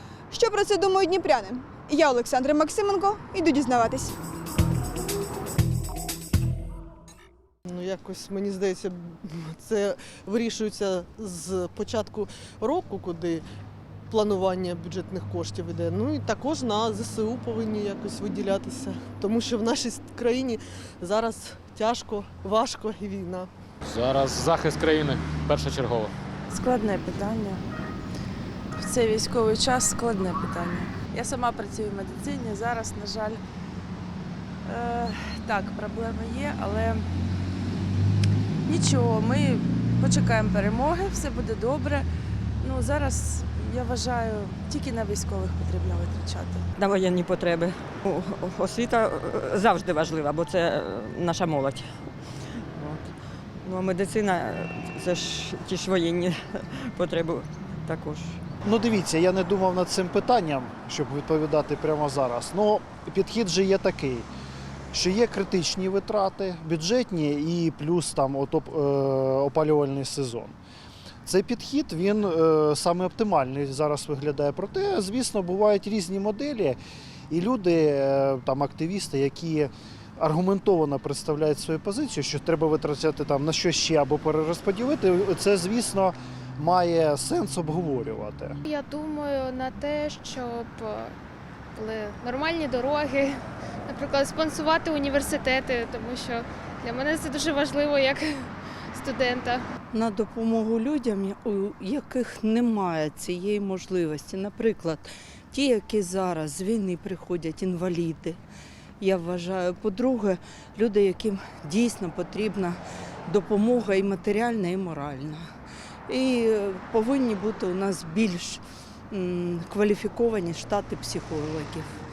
Що про це думають дніпряни? Я Олександра Максименко, іду дізнаватись. Ну, якось мені здається, це вирішується з початку року, куди планування бюджетних коштів іде. Ну і також на ЗСУ повинні якось виділятися, тому що в нашій країні зараз тяжко, важко і війна. Зараз захист країни першочергово. Складне питання. В цей військовий час складне питання. Я сама працюю в медицині. Зараз, на жаль, е, так, проблеми є, але нічого, ми почекаємо перемоги, все буде добре. Ну, зараз я вважаю, тільки на військових потрібно витрачати. на воєнні потреби. Освіта е, завжди важлива, бо це е, наша молодь. От. Ну, а медицина е, це ж ті ж воєнні потреби також. Ну, дивіться, я не думав над цим питанням, щоб відповідати прямо зараз. Ну, підхід же є такий, що є критичні витрати, бюджетні і плюс там от, е, опалювальний сезон. Цей підхід він е, саме оптимальний зараз виглядає. Проте, звісно, бувають різні моделі, і люди, е, там активісти, які аргументовано представляють свою позицію, що треба витрачати там на що ще або перерозподілити. Це, звісно, має сенс обговорювати. Я думаю на те, щоб е, були нормальні дороги, наприклад, спонсувати університети, тому що для мене це дуже важливо як студента. на допомогу людям, у яких немає цієї можливості. Наприклад, ті, які зараз з війни приходять, інваліди. Я вважаю, по-друге, люди, яким дійсно потрібна допомога і матеріальна, і моральна. І повинні бути у нас більш кваліфіковані штати психологів.